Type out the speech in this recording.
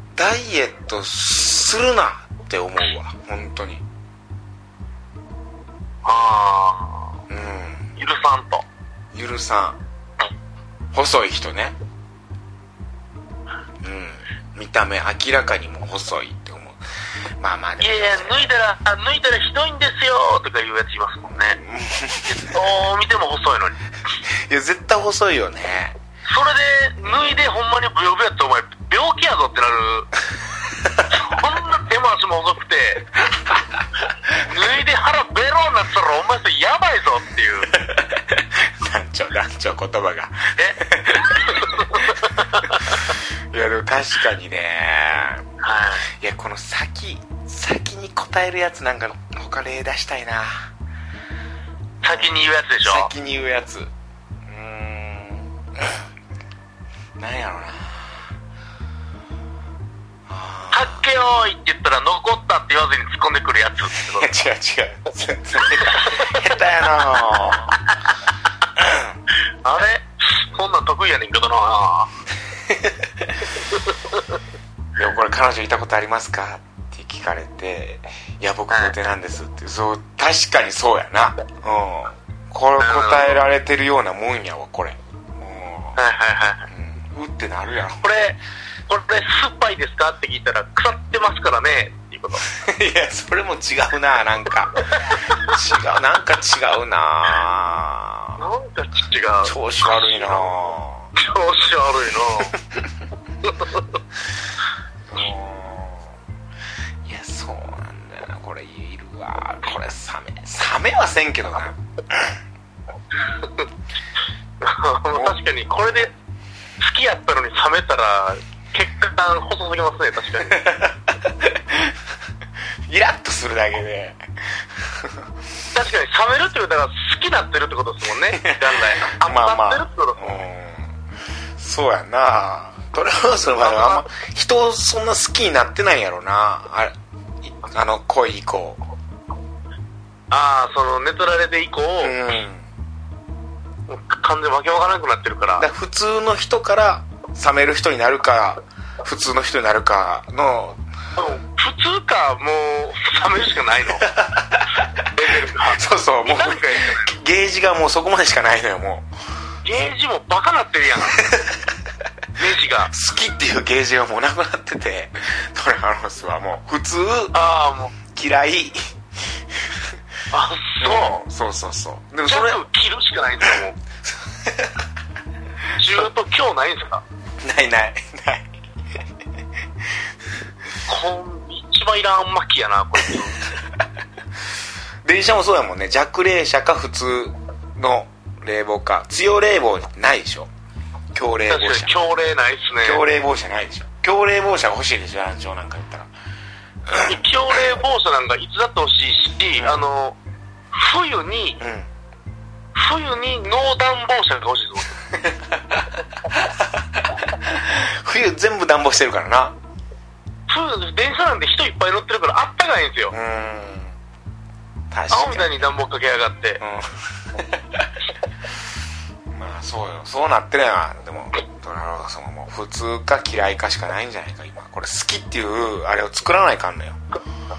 ダイエットするなって思うわ、本当に。あうん。あ許さんとゆるさん。細い人ね。うん。見た目明らかにもう細いって思う。まあまあでいもやいや脱いだらあ脱い だらひどいんですよとか言うやついますもんねどう見ても細いのにいや絶対細いよね それで脱いでほんまにブヨブヨやってお前病気やぞってなるそんな手も足も細くて脱いで腹ベロになってたらお前それやばいぞっていうなんちょなんちょ言葉がえいやでも確かにねはいいやこの先先に答えるやつなんか他例出したいな先に言うやつでしょ先に言うやつうーんなんやろな「かっけよーい」って言ったら残ったって言わずに突っ込んでくるやつってこいや違う違うと全然下手下手やなあれこんなん得意やねんけどなでもこれ彼女いたことありますかって聞かれて「いや僕モテなんです」ってそう確かにそうやなうんこれ答えられてるようなもんやわこれうはいはいはいん、うん、うってなるやろこれこれ酸っぱいですかって聞いたら腐ってますからねっていうこ といやそれも違うななんか違うなんか違うななんか違う調子悪いな調子悪いなうんいやそうなんだよなこれいるわこれサメサメはせんけどな 確かにこれで好きやったのに冷めたら血管細すぎますね 確かにイラッとするだけで確かに冷めるっていうだから好きになってるってことですも んね元来あまあまってるあってことですもんねうんそうやなトレハウスの場合はあんま人そんな好きになってないんやろなあれいあの恋以降ああその寝取られて以降、うんもう完全に訳分からなくなってるからだから普通の人から冷める人になるか普通の人になるかの普通かもう冷めるし かないのレベルがそうそうもうなんかゲージがもうそこまでしかないのよもうゲージもバカなっ てるやんネジが好きっていうゲージがもうなくなっててトレハロースはもう普通ああもう嫌いあそうう、んそうそうそうでもちそょれっと切るしかないんです かもう中途今日ないんですかないないないこん一番いらん巻きやなこいつ電車もそうやもんね弱冷車か普通の冷房か強冷房ないでしょ強冷確房かに車強烈ないっすね強冷房車ないでしょ強冷房車欲しいでしょ団長なんか言ったら強烈防車なんかいつだってほしいし、うんあの冬にうん冬にノーダン防車が欲しいです 冬全部暖房してるからな冬電車なんて人いっぱい乗ってるからあったかいんですようーん確青みかたいにに暖房かけやがってうん まあそうよそうなってるやんでもドラロー様も普通か嫌いかしかないんじゃないか今これ好きっていうあれを作らないかんのよ